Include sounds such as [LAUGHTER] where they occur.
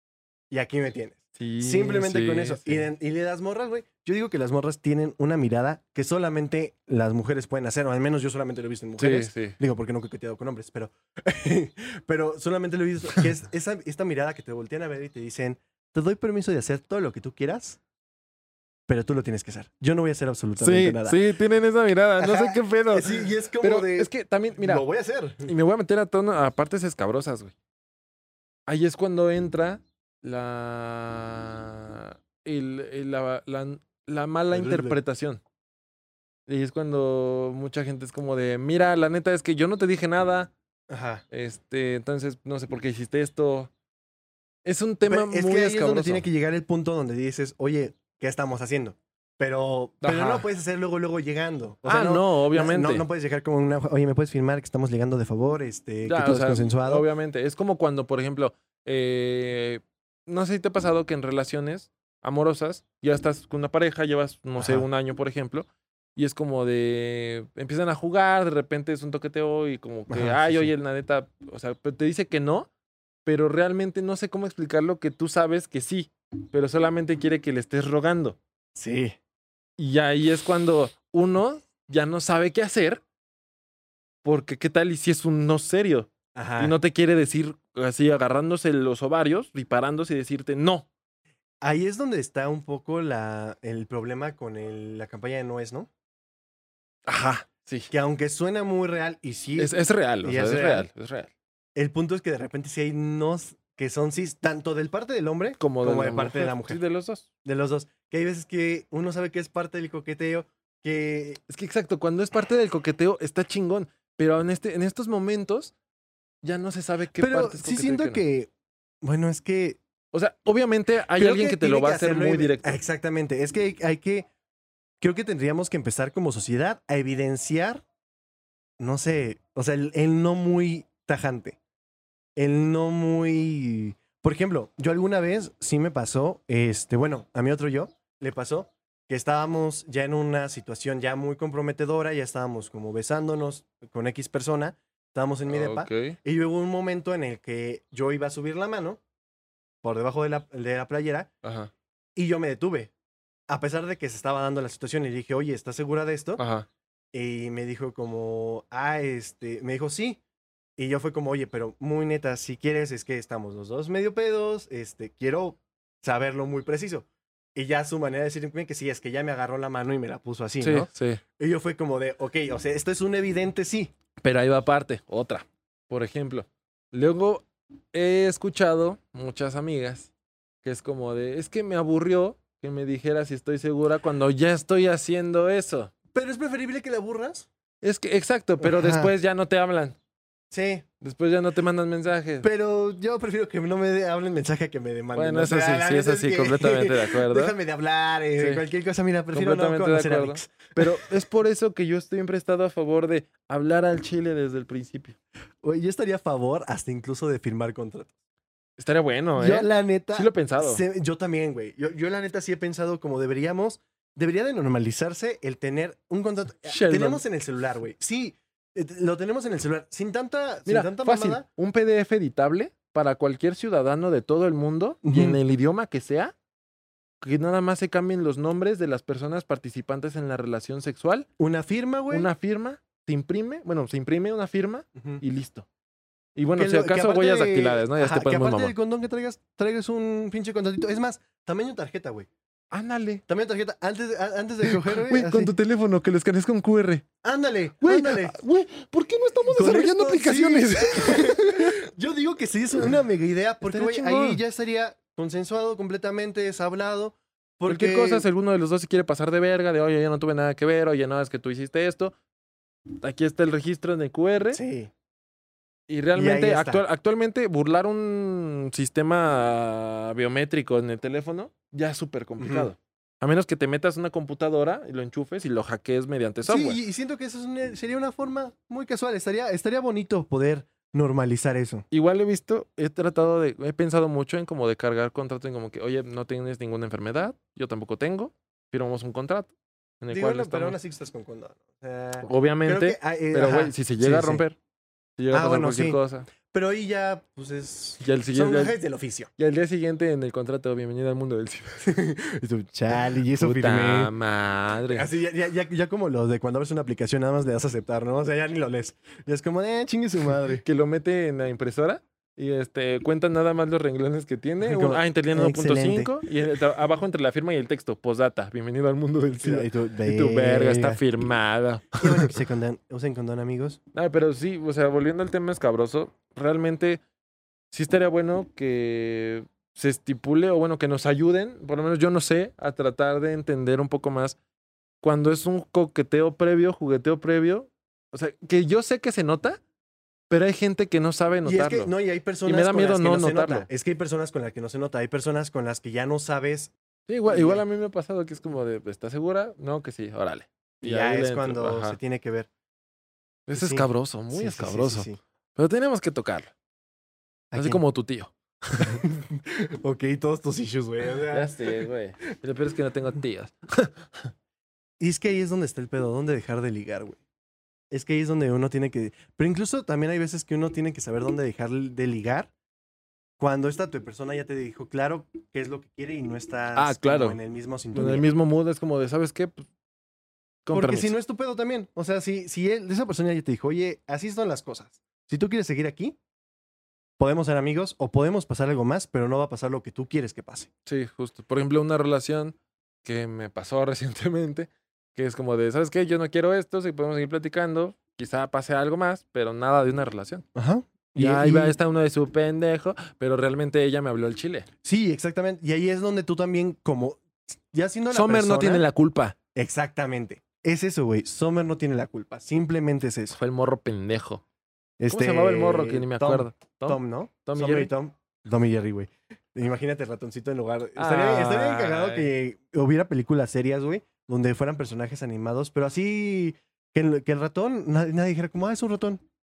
y aquí me tienes. Sí, Simplemente sí, con eso. sí. Y, de- y de las morras, güey, yo digo que las morras tienen una mirada que solamente las mujeres pueden hacer, o al menos yo solamente lo he visto en Sí, mujeres. sí. Digo, porque no he coqueteado con hombres, pero, [LAUGHS] pero solamente lo he visto, que [LAUGHS] es esa- esta mirada que te voltean a ver y te dicen, te doy permiso de hacer todo lo que tú quieras, pero tú lo tienes que hacer. Yo no voy a hacer absolutamente Sí, nada. sí, tienen esa mirada. No sé Ajá, qué pedo. Sí, y es como Pero de, es que también, mira, lo voy a hacer. y me voy a meter a, tono, a partes escabrosas, güey. Ahí es cuando entra la. el- el- la, la- la mala El ruido. interpretación. Y es cuando mucha gente es como de: Mira, la neta es que yo no te dije nada. Ajá. Este, entonces no sé por qué hiciste esto. Es un tema Pero es muy que ahí es escabroso. donde tiene que llegar el punto donde dices, oye, ¿qué estamos haciendo? Pero, pero Ajá. no puedes hacer luego, luego llegando. O sea, ah, no, obviamente. No, no puedes llegar como una, oye, ¿me puedes firmar que estamos ligando de favor? Este, Ya, que o todo sea, es consensuado. Obviamente. Es como cuando, por ejemplo, eh, no sé si te ha pasado que en relaciones amorosas ya estás con una pareja, llevas, no sé, Ajá. un año, por ejemplo, Y es como de. Empiezan a jugar, de repente es un toqueteo y como que. Ajá, ay, sí, sí. oye, la neta. O sea, pero te dice que no, pero realmente no sé cómo explicarlo que tú sabes que sí, pero solamente quiere que le estés rogando. Sí. Y ahí es cuando uno ya no sabe qué hacer, porque qué tal y si es un no serio Ajá. y no te quiere decir así agarrándose los ovarios y parándose y decirte no. Ahí es donde está un poco la, el problema con el- la campaña de Nuez, ¿no? Ajá, sí. Que aunque suena muy real y sí, Es, es real, o Y sea, es es real. es real. el punto es que de repente sí hay nos que son cis, tanto del parte del hombre Como, Como la de parte de la mujer. Sí, de los dos. de los dos. Que hay veces que uno sabe que es parte del coqueteo, que Es que exacto, cuando es parte del coqueteo está chingón, pero en, este, en estos momentos ya no se sabe qué pero parte es sí coqueteo y siento qué no. que bueno es que O sea, obviamente hay creo alguien que te tiene lo va a hacer hacerlo muy evi- directo. exactamente es que hay, hay que creo que tendríamos que empezar como sociedad a evidenciar no sé o sea el, el no muy tajante el no muy por ejemplo yo alguna vez sí me pasó este bueno a mi otro yo le pasó que estábamos ya en una situación ya muy comprometedora ya estábamos como besándonos con X persona estábamos en mi depa Ok. y hubo un momento en el que yo iba a subir la mano por debajo de la, de la playera Ajá, y yo me detuve. A pesar de que se estaba dando la situación y le dije, oye, ¿estás segura de esto? ajá. Y me dijo como, ah, este, me dijo sí. Y yo fue como, oye, pero muy neta, si quieres es que estamos los dos medio pedos, este, quiero saberlo muy preciso. Y ya su manera de decirme que sí es que ya me agarró la mano y me la puso así, Sí, ¿no? sí. Y yo fue como de, ok, o sea, esto es un evidente sí. Pero ahí va aparte, otra. Por ejemplo, luego he escuchado muchas amigas que es como de, es que me aburrió que me dijera si estoy segura cuando ya estoy haciendo eso. Pero es preferible que la aburras. Es que, exacto, pero Ajá. después ya no te hablan. Sí, Después ya no te mandan mensajes. Pero yo prefiero que no me de- hablen mensaje a que me demanden. bueno, O eso sí, sea, la sí, neta eso sí, que- [LAUGHS] completamente de acuerdo. Déjame de hablar, eh, Sí. cualquier cosa, mira, prefiero no Completamente de conocer a acuerdo. Alex. Pero es por eso que yo siempre he estado a favor de hablar al chile desde el principio. Güey, yo estaría a favor hasta incluso de firmar contratos. Estaría bueno, ¿eh? Yo la neta... Sí lo he pensado. se- yo también, güey. Yo, yo la neta sí he pensado como deberíamos... Debería de normalizarse el tener un contrato... Eh, Sheldon. Tenemos en el celular, güey. Sí, eh, lo tenemos en el celular. Sin tanta, sin Mira, tanta fácil, mamada. un PDF editable para cualquier ciudadano de todo el mundo y en Ujú. el idioma que sea, que nada más se cambien los nombres de las personas participantes en la relación sexual, Una firma, güey. una firma, se imprime, bueno, se imprime una firma Ujú. y listo. Y bueno, Que si lo- que acaso aparte huellas de- dactilares, ¿no? Ya ajá, te Que pones muy aparte del mamón. condón que traigas, traigas un pinche contratito. Es más, tamaño tarjeta, güey. Ándale. También tarjeta, antes de, a- antes de coger, güey. Güey, con así. tu teléfono, que lo escanees con QR. Ándale, Güey, ándale. ah, güey, ¿por qué no estamos Con desarrollando esto, sí. aplicaciones? Yo digo que sí es una mega idea, porque güey, Estaría ahí chingón. ya estaría consensuado completamente, es hablado. Porque Cualquier cosa, si alguno de los dos se quiere pasar de verga, de oye, yo no tuve nada que ver, oye, no, es que tú hiciste esto. Aquí está el registro en el QR. Sí. Y Y ahí realmente, está. actual- actualmente, burlar un sistema biométrico en el teléfono ya es súper complicado. A menos que te metas una computadora y lo enchufes y lo hackees mediante Sí, software. y- y siento que eso es una- sería una forma muy casual. Estaría, estaría bonito poder normalizar eso. Igual he visto, he tratado de, he pensado mucho en como de cargar contrato en como que, oye, no tienes ninguna enfermedad, yo tampoco tengo, firmamos un contrato. En el Digo, cual no, pero estamos- aún así estás con condón. O sea, creo Obviamente, que, ah, eh, pero ajá. güey, si se llega a Sí, sí. romper, si llega a Ah, pasar bueno, cualquier sí. cosa. Pero ahí ya, pues es. Y al, Son siguiente, gajes del oficio. y al día siguiente en el contrato, bienvenido al mundo del ciber. [LAUGHS] Y tú, chale, y eso Puta firmé. madre. Así, ya, ya, ya, ya como los de cuando abres una aplicación, nada más le das a aceptar, ¿no? O sea, ya ni lo lees. Ya es como, eh, chingue [LAUGHS] su madre. que lo mete en la impresora y este cuenta nada más los renglones que tiene. Como, Un- ah, italiano excelente. 1.5 y el- tra- abajo entre la firma y el texto, posdata, bienvenido al mundo del SIDA. Y tú, Y tu verga está firmada. Qué bueno que se condón- usen condón, amigos. Ah, pero sí, o sea, volviendo al tema escabroso, realmente sí estaría bueno que se estipule o bueno, que nos ayuden, por lo menos yo no sé, a tratar de entender un poco más cuando es un coqueteo previo, jugueteo previo, o sea, que yo sé que se nota, pero hay gente que no sabe Y es notarlo. que, no, y hay personas da con miedo las que no no, se nota. notarlo. Es que hay personas con las que no se nota. Hay personas con las que ya no sabes. Sí, igual, Y igual ya. a mí me ha pasado que es como de, ¿estás segura? No, que sí, órale. Y Y ya ahí es le entro, cuando ajá. se tiene que ver. Es sí. escabroso, muy Sí, sí, sí, escabroso. sí, sí. Pero tenemos que tocarlo, ¿A así quién? como tu tío. [LAUGHS] Ok, todos tus issues, güey. o sea. sé, güey. Lo peor es que no tengo tíos. Y es que ahí es donde está el pedo, dónde dejar de ligar, güey. Es que ahí es donde uno tiene que... Pero incluso también hay veces que uno tiene que saber dónde dejar de ligar cuando esta tu persona ya te dijo claro qué es lo que quiere y no estás Ah, claro. como en el mismo En sintonía. el mismo mood es como de, ¿sabes qué? Pues, con Porque permiso. si no es tu pedo también. O sea, si, si él- esa persona ya te dijo, oye, así son las cosas. Si tú quieres seguir aquí, podemos ser amigos o podemos pasar algo más, pero no va a pasar lo que tú quieres que pase. Sí, justo. Por ejemplo, una relación que me pasó [LAUGHS] recientemente, que es como de, ¿sabes qué? Yo no quiero esto, si podemos seguir platicando, quizá pase algo más, pero nada de una relación. Ajá. Y ahí va esta uno de su pendejo, pero realmente ella me habló el chile. Sí, exactamente. Y ahí es donde tú también, como ya siendo la Sommer persona, no tiene la culpa. Exactamente. Es eso, güey. Sommer no tiene la culpa. Simplemente es eso. Fue el morro pendejo. ¿Cómo Este, se llamaba el morro? Que ni me Tom- acuerdo. Tom, Tom. ¿no? Tom y Summer Jerry. Tom. Tom y Jerry, güey. Imagínate el ratoncito en lugar. Estaría, estaría bien cagado que hubiera películas serias, güey, donde fueran personajes animados, pero así que el, que el ratón, na- nadie, dijera como, ah, es un ratón.